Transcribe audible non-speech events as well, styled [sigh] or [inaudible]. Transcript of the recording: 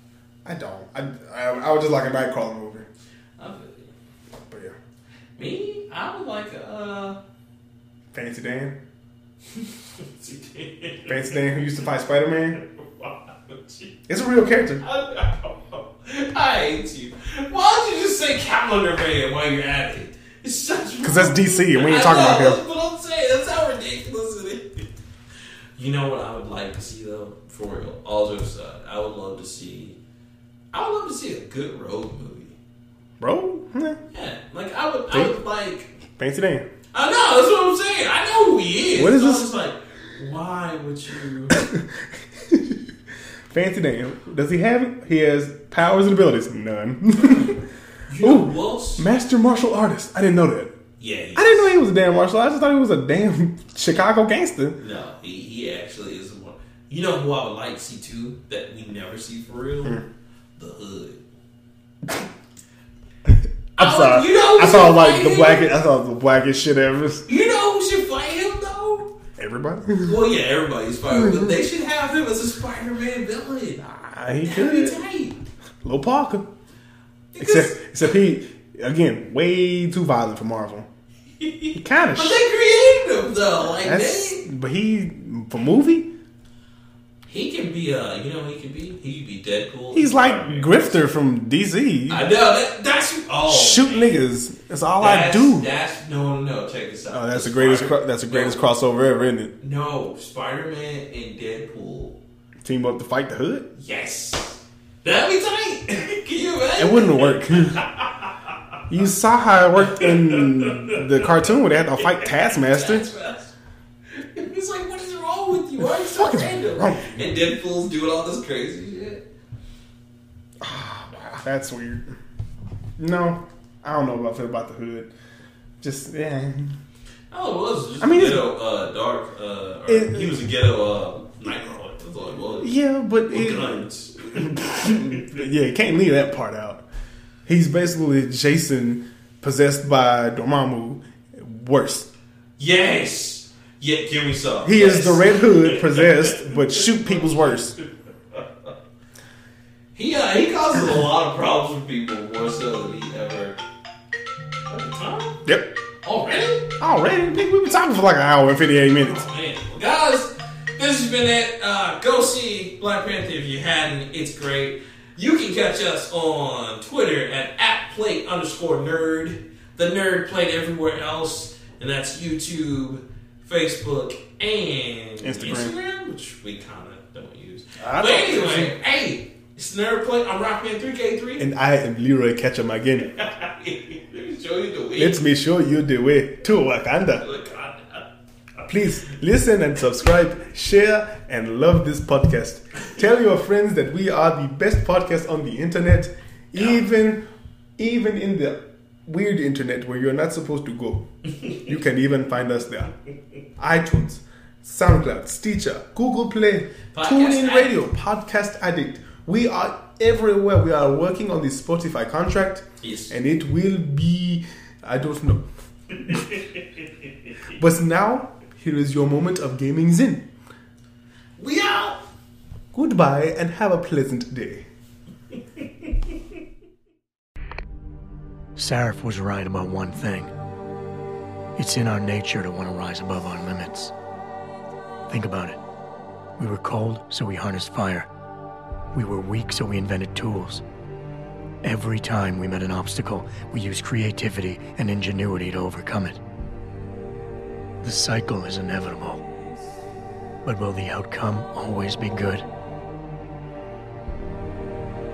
I don't. I, I, I would just like a Nightcrawler movie. I feel you. But yeah. Me, I would like uh. [laughs] Fancy Dan. [laughs] I Fancy Dan who used to fight Spider Man. don't It's a real character. know. I hate you. Why don't you just say Calendar Man while you're at it? It's such Because that's DC and we ain't I talking about know, him. That's what I'm saying. That's how ridiculous it is. You know what I would like to see though, for real, all jokes aside, I would love to see. I would love to see a good road movie. Bro? Nah. Yeah, like I would, I Think- would like. Fancy Dan. I know that's what I'm saying. I know who he is. What is So I'm this? just like, why would you? Fancy Dan. Does he have it? He has powers and abilities. None. [laughs] You know Ooh. who else? Master martial artist. I didn't know that. Yeah, he- I didn't know he was a damn martial artist. I just thought he was a damn [laughs] Chicago gangster. no, he, he actually is the one. You know who I would like to see too that we never see for real? Hmm. The Hood. I'm Oh, sorry. you know I saw who's like the white? blackest. I saw the blackest shit ever. You know who should fight him though? Everybody. Well, yeah, everybody's Spider, but they should have him as a Spider-Man villain. Ah, he That'd be could. tight. Lil Parker. Because- Except, except he again way too violent for Marvel. He kind [laughs] of. but they created him though. Like That's they, but he for movie. he can be uh, you know, what he can be he can be Deadpool. He's like Spider-Man. Grifter from DC. I know that, that's oh Shoot niggas. That's all That's, I do. That's no, no. no, Check this out. oh, that's the greatest. Spider- Cro- that's the no, greatest crossover ever, isn't it? No, Spider-Man and Deadpool. Team up to fight the hood. Yes, that'd be tight. [laughs] can you imagine? It wouldn't work. [laughs] you saw how it worked in the cartoon where they had to fight Taskmaster. [laughs] It's like, what is wrong with you? Why are you so What is random? eh? wrong? And Deadpool's doing all this crazy shit. That's weird. No, I don't know how I feel about the hood. Just yeah. Oh, it was just I mean, a it's- ghetto uh, dark. Uh, or It- he was a ghetto uh, nightcrawler. That's all it was. Yeah, but With it, guns. yeah, you can't leave that part out. He's basically Jason possessed by Dormammu. Worse, Yes. Yeah, give me some. he yes. is the Red Hood possessed, but shoot people's worse. He uh, he causes a lot of problems for people more so than he ever. Oh, At the time? Yep. Already? Already, nigga, we've been talking for like an hour and fifty-eight minutes. Man, well, guys, this has been it. Uh, go see Black Panther if you hadn't. It's great. You can catch us on Twitter at, at plate underscore nerd. The nerd plate everywhere else, and that's YouTube, Facebook, and Instagram. which we kind of don't use. I but don't anyway, hey, it's nerd plate. I'm Rockman 3K3. And I am Leroy Ketchum again. Let me show you the way. Let's make sure you the way to Wakanda. Look, I- Please listen and subscribe, share, and love this podcast. Tell your friends that we are the best podcast on the internet, even even in the weird internet where you're not supposed to go. you can even find us there. iTunes, SoundCloud, Stitcher, Google Play, Podcast TuneIn Addict. Radio, Podcast Addict. We are everywhere. We are working on the Spotify contract, Yes. and it will be I don't know. But now, here is your moment of gaming zin. we out. Goodbye and have a pleasant day. Sarif was right about one thing. It's in our nature to want to rise above our limits. Think about it. We were cold, so we harnessed fire. We were weak, so we invented tools. Every time we met an obstacle, we used creativity and ingenuity to overcome it. The cycle is inevitable. But will the outcome always be good?